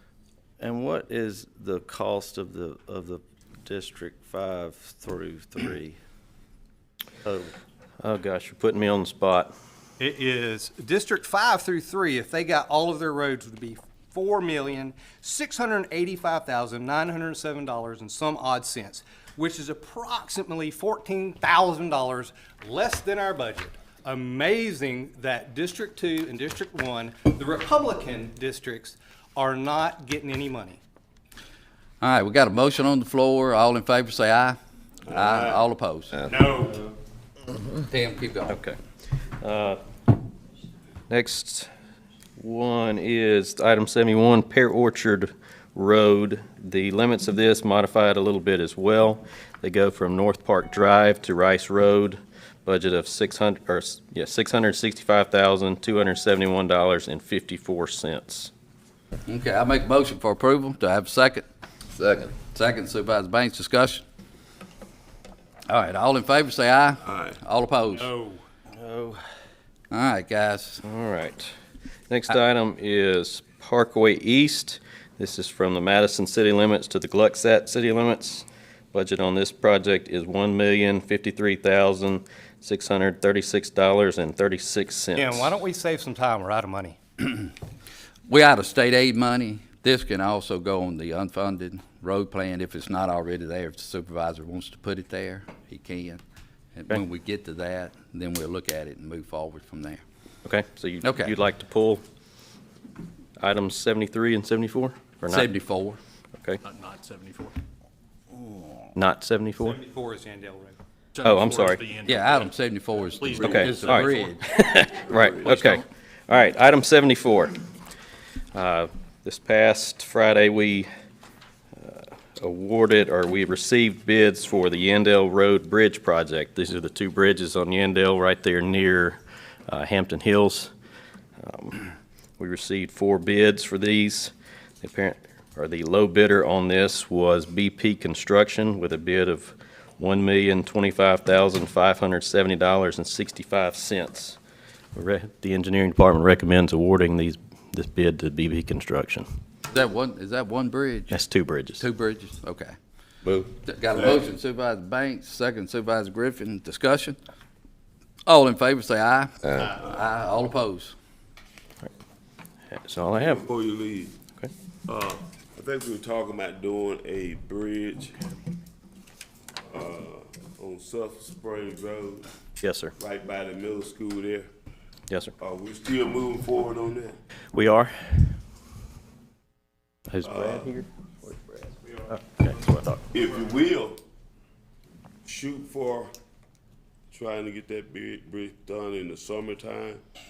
And what is the cost of the, of the District Five through Three? Oh, Oh, gosh, you're putting me on the spot. It is District Five through Three, if they got all of their roads, would be four million, six hundred and eighty-five thousand, nine hundred and seven dollars and some odd cents, which is approximately fourteen thousand dollars less than our budget. Amazing that District Two and District One, the Republican districts, are not getting any money. All right, we got a motion on the floor. All in favor, say aye. Aye. All opposed. No. Tim, keep going. Okay. Uh, Next one is item 71, Pear Orchard Road. The limits of this modified a little bit as well. They go from North Park Drive to Rice Road, budget of 600, or, s- yeah, $665,271.54. Okay, I make a motion for approval. Do I have a second? Second. Second Supervisor Banks, discussion. All right, all in favor, say aye. Aye. All opposed. All No. right, guys. All right. Next item is Parkway East. This is from the Madison city limits to the Glucksat city limits. Budget on this project is one million fifty-three thousand six hundred thirty-six dollars and thirty-six cents. Dan, why don't we save some time? We're out of money. We out of state aid money. This can also go on the unfunded road plan if it's not already there. If the supervisor wants to put it there, he can. And when we get to that, then we'll look at it and move forward from there. Okay, so you, Okay. you'd like to pull items seventy-three and seventy-four? Or not? Seventy-four. Okay, Not 74. not seventy-four? Seventy-four is Yandell Road. Oh, I'm 74 is sorry. the end. Yeah, item seventy-four is, Please don't Okay, is all the right. bridge. Right, okay. All right, item 74. Uh, This past Friday, we uh, awarded, or we received bids for the Yandell Road Bridge project. These are the two bridges on Yandell right there near uh, Hampton Hills. Um, We received four bids for these. The apparent, or the low bidder on this was BP Construction with a bid of $1,025,570.65. Re- The engineering department recommends awarding these, this bid to BB Construction. Is that one, is that one bridge? That's two bridges. Two bridges, okay. Move. Got a motion Supervisor Banks, second Supervisor Griffin, discussion. All in favor, say aye. Aye. Aye, all opposed. That's all I have. Before you leave. Okay. Uh, I think we were talking about doing a bridge, uh, on South Spring Road, Yes, sir. right by the middle school there. Yes, sir. Are we still moving forward on that? We are. Who's Brad here? Where's Brad? Okay, that's what I thought. If you will, shoot for trying to get that big bridge done in the summertime,